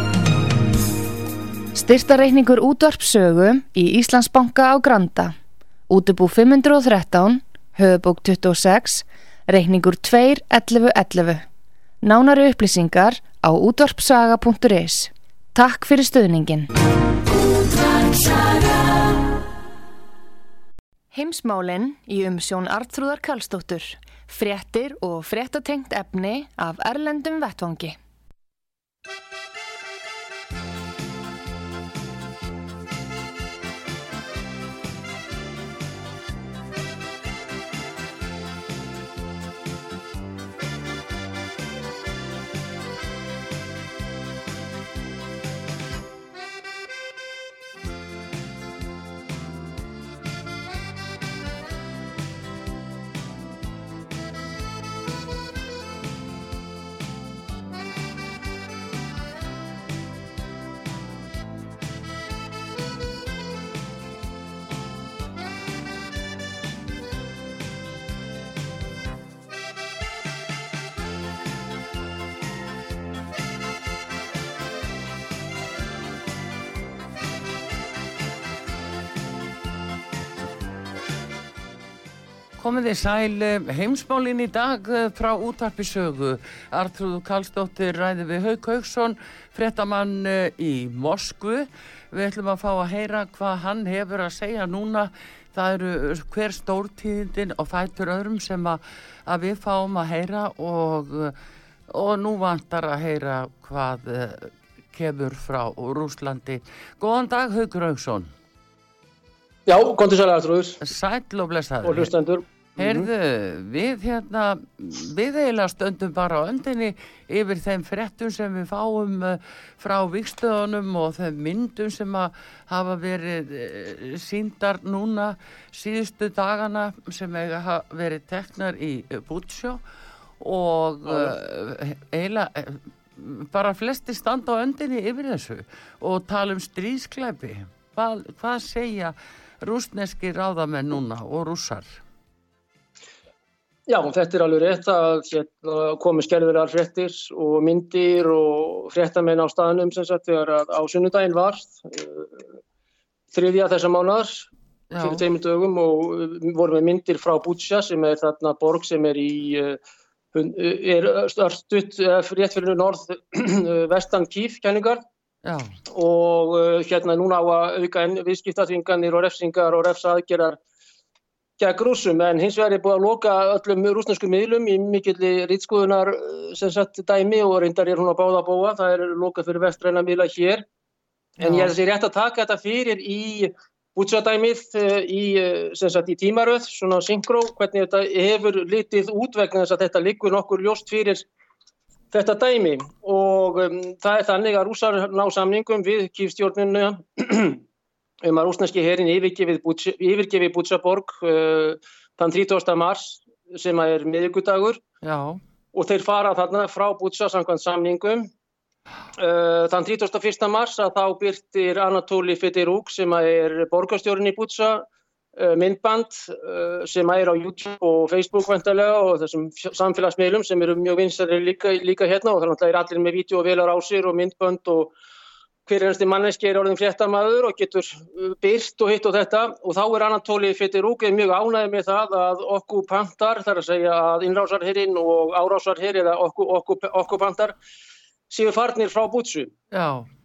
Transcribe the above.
Styrtareikningur útvarpsögu í Íslandsbanka á Granda. Útubú 513, höfubók 26, reikningur 2.11.11. Nánari upplýsingar á útvarpsaga.is. Takk fyrir stöðningin. Heimsmálinn í umsjón Artrúðar Karlsdóttur. Frettir og frettatengt efni af Erlendum Vettvangi. Komið þið sæl eh, heimsmálinn í dag eh, frá útarpisögu. Artrúðu Kallstóttir ræði við Hauk Haugsson, frettamann eh, í Moskvu. Við ætlum að fá að heyra hvað hann hefur að segja núna. Það eru hver stórtíðindin og fætur öðrum sem að, að við fáum að heyra og, og nú vantar að heyra hvað kemur frá Rúslandi. Góðan dag Haukur Haugsson. Já, kontur sæli aðtrúður. Sæl og blessaður. Og hlustendur. Heyrðu, við hérna, við eiginlega stöndum bara á öndinni yfir þeim frettum sem við fáum uh, frá vikstöðunum og þeim myndum sem að hafa verið uh, síndar núna síðustu dagana sem eiga verið teknar í uh, Bútsjó og eiginlega bara flesti standa á öndinni yfir þessu og tala um stríðskleipi. Hvað, hvað segja rúsneski ráðamenn núna og rússar? Já, þetta er alveg rétt að hérna, komi skerfilegar frettir og myndir og frettamenn á staðnum sem sagt þegar á sunnudaginn var þriðja þessa mánar fyrir teimur dögum og vorum við myndir frá Bútsja sem er þarna borg sem er í er störstutt rétt fyrir norð vestan Kíf kæningar Já. og hérna núna á að auka viðskiptatvinganir og refsingar og refsaðgerar gegn rúsum en hins vegar er búið að loka öllum rúsnesku miðlum í mikilli rýtskoðunar sem sett dæmi og reyndar er hún að báða að búa, það er lokað fyrir vestræna miðla hér. En Já. ég er þessi rétt að taka þetta fyrir í útsadæmið í, sagt, í tímaröð, svona synkró, hvernig þetta hefur litið út vegna þess að þetta liggur nokkur ljóst fyrir þetta dæmi. Og um, það er þannig að rúsar ná samningum við kýfstjórninu um að rúsneski herin yfirgefi Bútsaborg uh, þann 30. mars sem er miðugudagur og þeir fara þarna frá Bútsa samkvæmt samningum uh, þann 31. mars að þá byrtir Anatóli Fetirúk sem er borgarstjórin í Bútsa Uh, myndband uh, sem er á YouTube og Facebook vendarlega og þessum samfélagsmiðlum sem eru mjög vinsari líka, líka hérna og þannig að allir með vídeo og velar á sér og myndband og hver ennsti manneski er orðin fréttamaður og getur uh, byrst og hitt og þetta og þá er Anatóli Fettirúkið mjög ánæðið með það að okkupantar, þar að segja að innrásarherrin og árásarherri eða okkupantar séu farnir frá bútsu. Já.